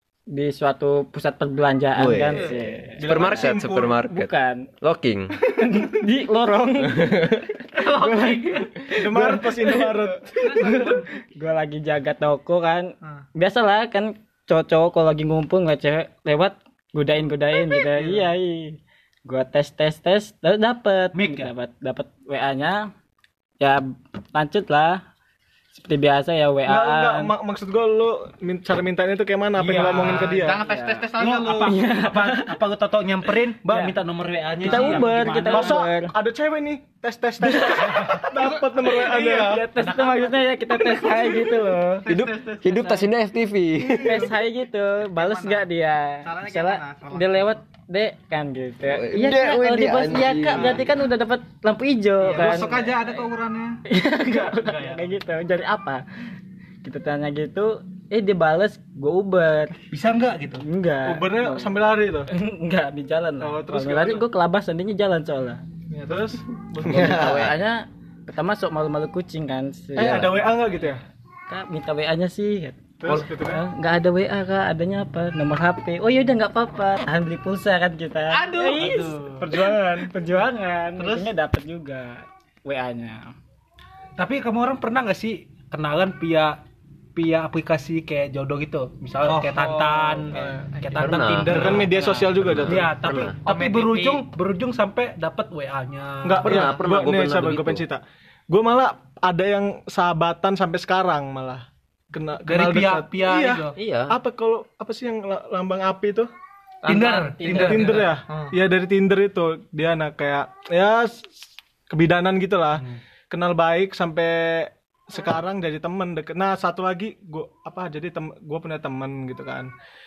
di suatu pusat perbelanjaan Wih. kan sih. Supermarket, supermarket. Bukan Locking. di lorong. Indomaret pas Indomaret. gue lagi jaga toko kan. Biasalah kan cowok-cowok kalau lagi ngumpul ngeliat cewek lewat godain godain gitu iya iya gua tes tes tes dapet Mic ya? dapat dapat wa nya ya lanjut lah seperti biasa ya wa Enggak, enggak, mak- maksud gue lu min- cara mintanya itu kayak mana? Apa yang Iya. lu omongin ke dia? Jangan tes tes tes Lu aja lu. apa, apa, apa lu tau nyamperin, Mbak Iya. minta nomor WA-nya. Kita Uber, kita Uber. ada cewek nih tes tes tes dapat nomor WA nya. ya tes itu maksudnya ya kita tes hai gitu loh hidup hidup Tasina FTV tes hai gitu bales nggak dia misalnya? Salah. dia lewat dek kan gitu iya Dek, kak wih, kalau dia dibahas iya kak berarti kan udah dapat lampu hijau kan? Besok aja ada kok ukurannya. enggak kayak gitu. Dari apa? Kita tanya gitu eh dia bales gue uber. Bisa enggak gitu? enggak. Ubernya sambil lari tuh. enggak di jalan Oh, lah terus kalau lari gue kelabas nantinya jalan soalnya. Ya, terus? Minta wa nya pertama sok malu-malu kucing kan eh ada WA enggak gitu ya? kak minta wa nya sih Terus gitu kan. Ah, nggak ada WA kak adanya apa nomor HP oh yaudah nggak apa-apa tahan beli pulsa kan kita aduh, Perjuangan. perjuangan terus dapat juga WA nya Tapi kamu orang pernah nggak sih kenalan via via aplikasi kayak jodoh gitu? Misalnya kayak Tantan, kayak Tantan Pernah. Tinder. Kan media sosial juga jatuh. Iya, tapi Pernah. tapi berujung berujung sampai dapat WA-nya. Enggak Pernah, ya, pernah, Gua, gua nih, begitu. gue pengen cerita. Gue malah ada yang sahabatan sampai sekarang malah. Kena, Dari kenal dekat. pihak iya. itu. iya Apa kalau apa sih yang la- lambang api itu? Tinder, Tinder. Tinder, ya? Iya dari Tinder itu dia anak kayak ya kebidanan gitu lah. Kenal baik sampai sekarang jadi temen deket. Nah satu lagi gua apa jadi tem gue punya temen gitu kan.